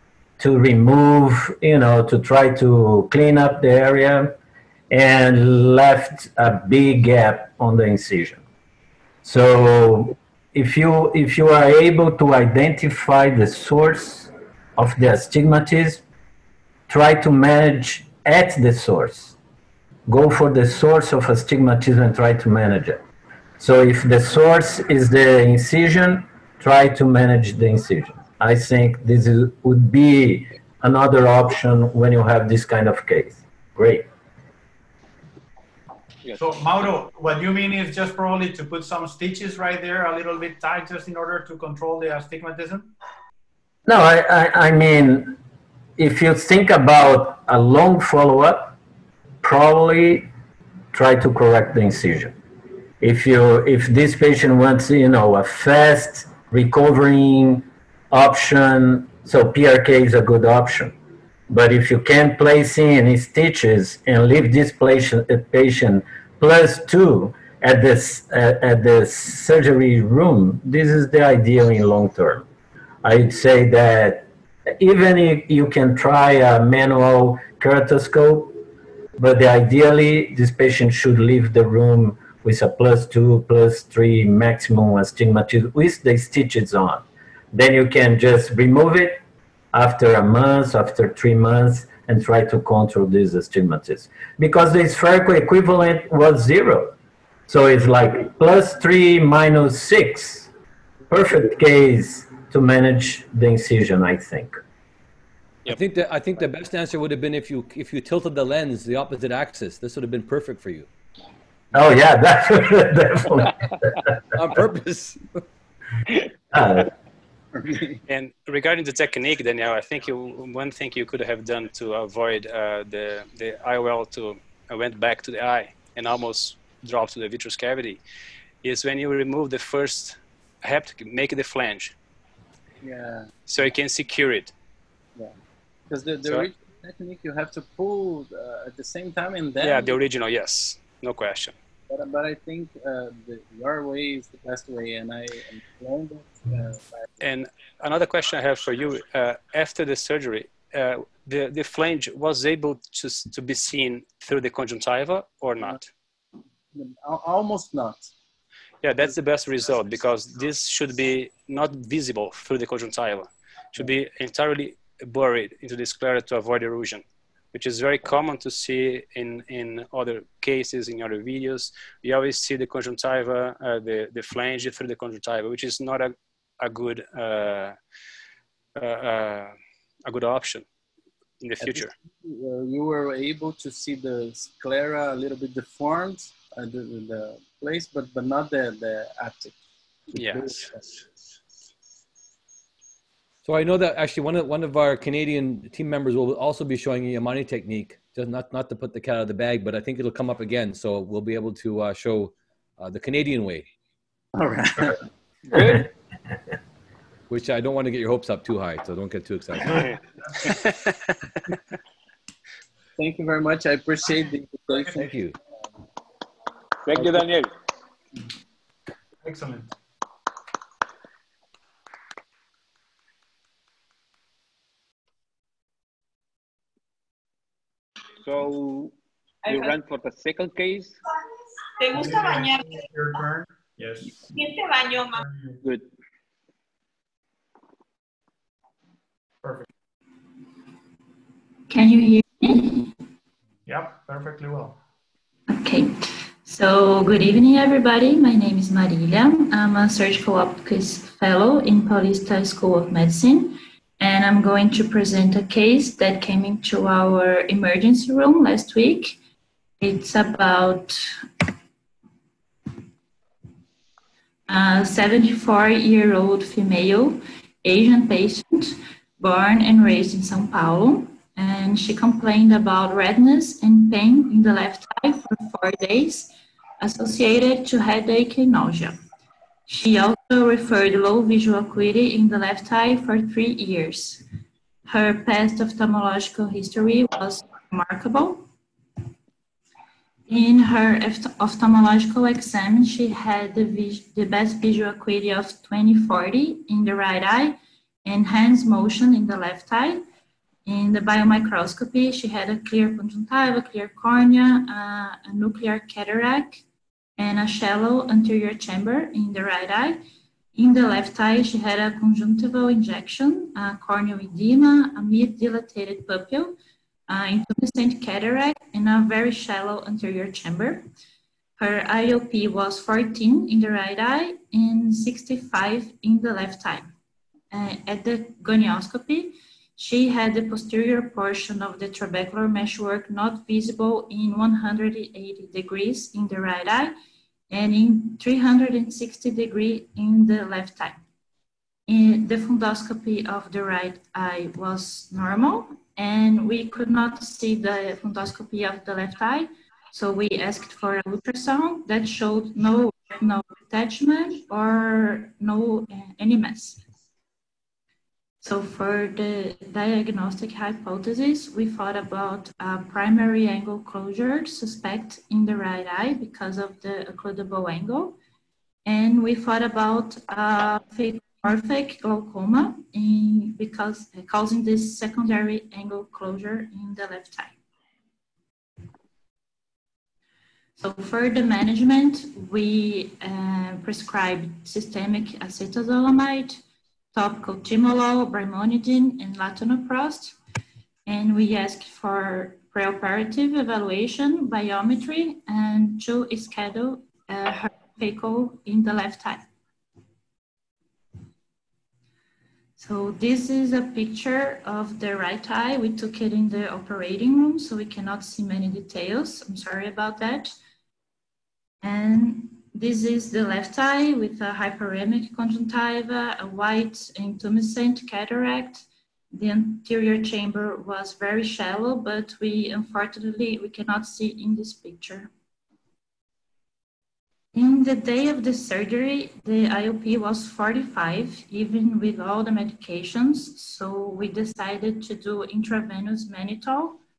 to remove, you know, to try to clean up the area and left a big gap on the incision. So if you if you are able to identify the source of the astigmatism, try to manage at the source. Go for the source of astigmatism and try to manage it. So if the source is the incision, try to manage the incision. I think this is, would be another option when you have this kind of case. Great. So Mauro, what you mean is just probably to put some stitches right there, a little bit tight, just in order to control the astigmatism? No, I, I, I mean, if you think about a long follow-up, probably try to correct the incision. If you if this patient wants, you know, a fast recovering option, so PRK is a good option. But if you can't place in stitches and leave this patient, uh, patient plus two at this at, at the surgery room, this is the ideal in long term. I'd say that even if you can try a manual keratoscope, but ideally this patient should leave the room with a plus two, plus three maximum astigmatism with the stitches on. Then you can just remove it after a month, after three months, and try to control these astigmatism. Because the spherical equivalent was zero. So it's like plus three minus six. Perfect case to manage the incision, I think. I think that I think the best answer would have been if you if you tilted the lens the opposite axis. This would have been perfect for you. Oh yeah, definitely. definitely. On purpose. Uh, And regarding the technique, Danielle, I think you, one thing you could have done to avoid uh, the the IOL to uh, went back to the eye and almost dropped to the vitreous cavity, is when you remove the first haptic, make the flange, Yeah, so you can secure it. yeah. Because the, the So- original technique you have to pull uh, at the same time and then. Yeah, the original, yes, no question. But, but I think uh, the, your way is the best way, and I am learned it. Uh, And another question I have for you: uh, after the surgery, uh, the the flange was able to to be seen through the conjunctiva or not? Almost not. Yeah, that's the best result because this should be not visible through the conjunctiva. Should be entirely buried into the sclera to avoid erosion. Which is very common to see in, in other cases, in other videos. We always see the conjunctiva, uh, the, the flange through the conjunctiva, which is not a, a good uh, uh, uh a good option in the future. Uh, you were able to see the sclera a little bit deformed, uh, the, the place, but but not the the haptic. Yes. So I know that actually one of one of our Canadian team members will also be showing you a Yamane technique. Just not not to put the cat out of the bag, but I think it'll come up again. So we'll be able to uh, show uh, the Canadian way. All right. Good. Which I don't want to get your hopes up too high, so don't get too excited. Thank you very much. I appreciate the invitation. Thank you. Thank you, Daniel. Excellent. So we ran for the second case. ¿Te gusta bañarte? Your turn. Yes. ¿Quién te bañó más? Good. Perfect. Can you hear me? Yep, perfectly well. Okay. So, good evening, everybody. My name is Marilia. I'm a surgical optics fellow in Paulista School of Medicine, and I'm going to present a case that came into our emergency room last week. It's about uh, a 74 year old female Asian patient born and raised in São Paulo. And she complained about redness and pain in the left eye for four days associated to headache and nausea. She also referred low visual acuity in the left eye for three years. Her past ophthalmological history was remarkable. In her ophthalmological exam, she had the, the best visual acuity of 2040 in the right eye and hands motion in the left eye. In the biomicroscopy, she had a clear conjunctiva, a clear cornea, uh, a nuclear cataract, and a shallow anterior chamber in the right eye. In the left eye, she had a conjunctival injection, a corneal edema, a mid-dilated pupil, uh, intumescent cataract, and a very shallow anterior chamber. Her IOP was 14 in the right eye and 65 in the left eye. Uh, at the gonioscopy, she had the posterior portion of the trabecular meshwork not visible in 180 degrees in the right eye and in 360 degree in the left eye. In the fundoscopy of the right eye was normal and we could not see the fundoscopy of the left eye. So we asked for an ultrasound that showed no, no detachment or no uh, any mass. So for the diagnostic hypothesis, we thought about a primary angle closure suspect in the right eye because of the occludable angle. And we thought about a phacomorphic glaucoma in, because uh, causing this secondary angle closure in the left eye. So for the management, we uh, prescribed systemic acetazolamide, topical timolol, brimonidine, and latanoprost. And we asked for preoperative evaluation, biometry, and to schedule uh, in the left eye. So this is a picture of the right eye. We took it in the operating room, so we cannot see many details. I'm sorry about that. And this is the left eye with a hyperemic conjunctiva, a white intumescent cataract. The anterior chamber was very shallow, but we unfortunately we cannot see in this picture. In the day of the surgery, the IOP was 45, even with all the medications. So we decided to do intravenous mannitol